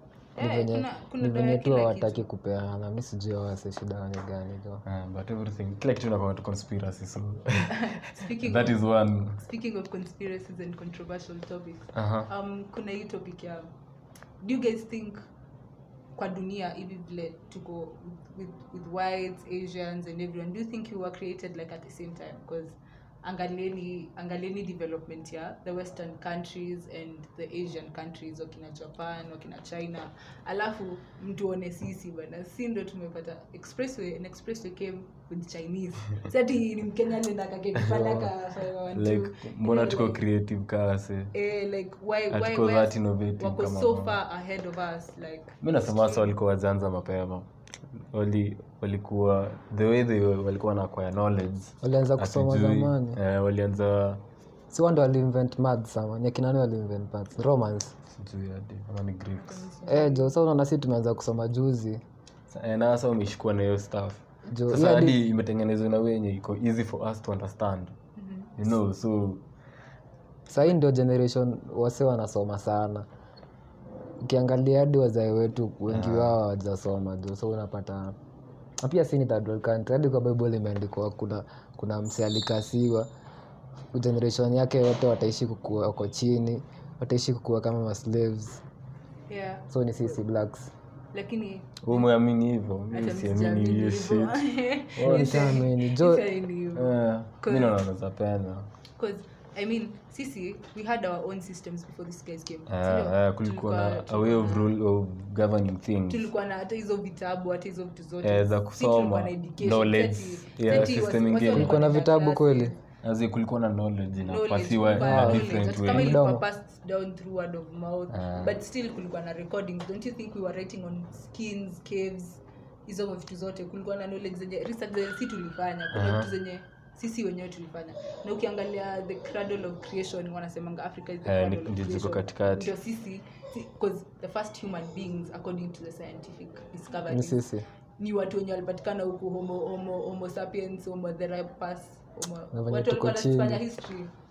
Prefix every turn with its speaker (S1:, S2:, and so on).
S1: ni
S2: Eh,
S1: venye-
S2: kuna- kuna
S1: ni
S2: dawa ya
S1: venye tu
S2: kila
S1: hawataki kupeana mi sijui awase shida wani gani jo
S3: Ah, but everything kila kitu inakuwa tu conspiracy so
S2: Speaking
S3: that is one
S2: speaking of conspiracies and controversial topics
S3: Aha.
S2: um, kuna hii topic ya do you guys think kwa dunia hivi vile tuko with, with whites asians and everyone do you think you were created like at the same time because angalieni angalieni development ya the western countries and the asian countries wakina japan wakina china alafu mtuone sisi bana si ndo tumepata expressway and expressway came with chinese sati ni mkenya alendakakekipalaka
S3: like mbona tuko creative kawase
S2: Eh, like why, why,
S3: Hatuko
S2: why
S3: that innovative
S2: wako
S3: kama
S2: so
S3: wao.
S2: far ahead of us like
S3: mi nasema wasa walikuwa wazianza mapema Wali, walikuwa the way they were, walikuwa na acquire knowledge
S1: walianza kusoma
S3: Hatujui,
S1: zamani
S3: eh, walianza
S1: si wando waliinvent mad samani akinani waliinvent maths, romance
S3: sijui hadi kama ni Greeks.
S1: eh, jo sa unaona si tumeanza kusoma juzi
S3: Sa- eh, na sasa wameshikwa na hiyo stuff
S1: jo
S3: sasa
S1: hiyo hadi-
S3: hadi imetengenezwa na wenye iko easy for us to understand
S2: Mm-hmm.
S3: you know so
S1: sahii ndio generation wase wanasoma sana ukiangalia hadi wazae wetu wengi wao hawajasoma jo so unapata na pia si ni third world country hadi kwa bible imeandikwa kuna kuna mse alikasiwa generation yake wote wataishi kukua wako chini wataishi kukua kama maslaves
S2: yeah
S1: so ni sisi blacks
S2: lakini
S3: wewe umeamini hivyo mi
S2: hata
S3: siamini
S2: msijaamini hivyo.
S3: hiyo shit Oh,
S1: Nisameni, jo
S2: Siamini hivyo.
S3: Eh, mi naona wanaweza penda
S2: 'Cause, I mean sisi we had our own systems before these guys came
S3: Eh,
S2: Si ndio?
S3: eh, kulikuwa na a way of rule of governing things
S2: tulikuwa na hata hizo vitabu hata hizo vitu zote
S3: Eh, za
S2: Si
S3: kusoma,
S2: tulikuwa na education,
S3: knowledge,
S2: seti-
S3: yeah,
S2: seti
S3: system
S2: wasi- wasi
S3: ingine.
S2: walikuwa
S1: Tulikuwa na
S2: na
S1: vitabu
S2: classes,
S1: kweli.
S3: As in, kulikuwa na knowledge
S2: knowledge,
S3: inapasiwa in a
S2: kupata
S3: different
S2: knowledge. kama
S3: way Ah.
S1: Mdomo.
S2: ilikuwa passed down through word of mouth but still kulikuwa na recordings don't you think we were writing on skins caves hizo vitu zote kulikuwa na knowledge zenye research zenye si tulifanya kuna vitu zenye sisi wenyewe tulifanya na ukiangalia the cradle of creation wanasemanga africa is the
S3: Eh,
S2: cradle
S3: ni-
S2: of
S3: ndio ziko
S2: creation.
S3: katikati.
S2: ndio sisi because the first human beings according to the scientific
S1: ni
S2: discoveries
S1: sisi
S2: ni watu wenye walipatikana huku homo homo homo sapiens homo therapus homo
S1: Na
S2: watu
S1: venye tuko
S2: walikuwa
S1: chini.
S2: wanafanya history